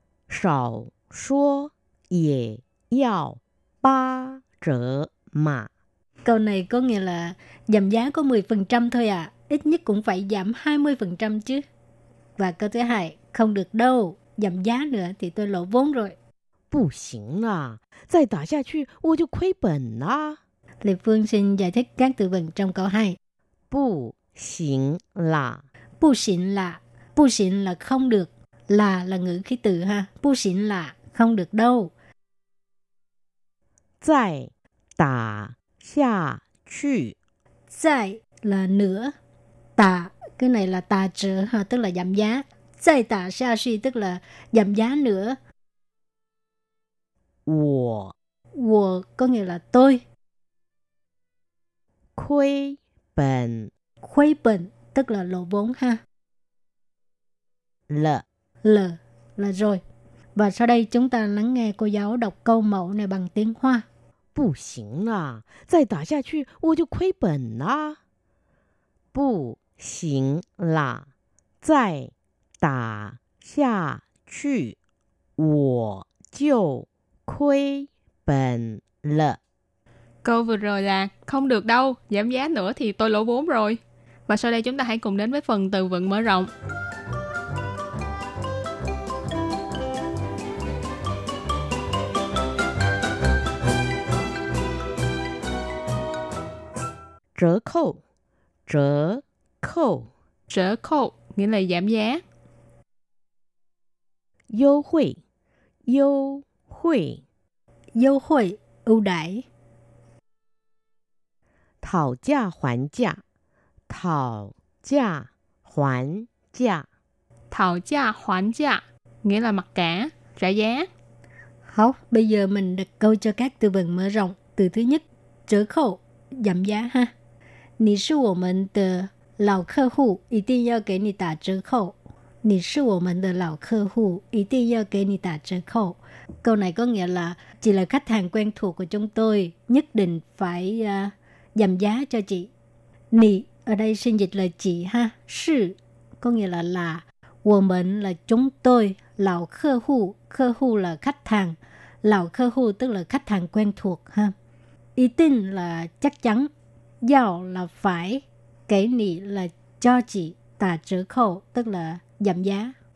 少说也要 ba trở mà. Câu này có nghĩa là giảm giá có 10% thôi à, ít nhất cũng phải giảm 20% chứ. Và câu thứ hai, không được đâu, giảm giá nữa thì tôi lỗ vốn rồi. 不行啦，再打下去我就亏本啦。Lê Phương xin giải thích các từ vựng trong câu 2. 不行啦，不行 là, bu xịn là không được, là là ngữ khí từ ha, bu xịn là không được đâu. Zài tả xa chư. Là nữa, tả cái này là tà trở ha, tức là giảm giá. Zài tả xa suy tức là giảm giá nữa. Wo. Wo có nghĩa là tôi. Khuê bẩn khuấy bệnh tức là lỗ vốn ha. L. L là rồi. Và sau đây chúng ta lắng nghe cô giáo đọc câu mẫu này bằng tiếng Hoa. 不行了，再打下去我就亏本了。不行啦，再打下去我就亏本了。Câu vừa rồi là không được đâu, giảm giá nữa thì tôi lỗ vốn rồi. Và sau đây chúng ta hãy cùng đến với phần từ vựng mở rộng. Trở khâu. Trở khâu. Trở khâu nghĩa là giảm giá. Yêu hội Yêu hội Yêu hội ưu đãi. Thảo giá hoàn giá thảo giá hoàn giá, Thảo giá hoàn giá, nghĩa là mặc cả, trả giá. Học, bây giờ mình đặt câu cho các từ vựng mở rộng. Từ thứ nhất, trở khẩu, giảm giá ha. Nì sư của mình từ lão khơ hù, ý tiên yêu kể nì tả trở khẩu. Nì sư của mình tờ lão khơ hù, ý tiên yêu kể nì tả trở khẩu. Câu này có nghĩa là chị là khách hàng quen thuộc của chúng tôi, nhất định phải uh, giảm giá cho chị. Nì ở đây xin dịch là chị ha, sự có nghĩa là là, của mình là chúng tôi, lão khơ hù, khơ hù là khách hàng, lão khơ hù tức là khách hàng quen thuộc ha. Ý tin là chắc chắn, giàu là phải, kể nị là cho chị, tả trở khẩu tức là giảm giá.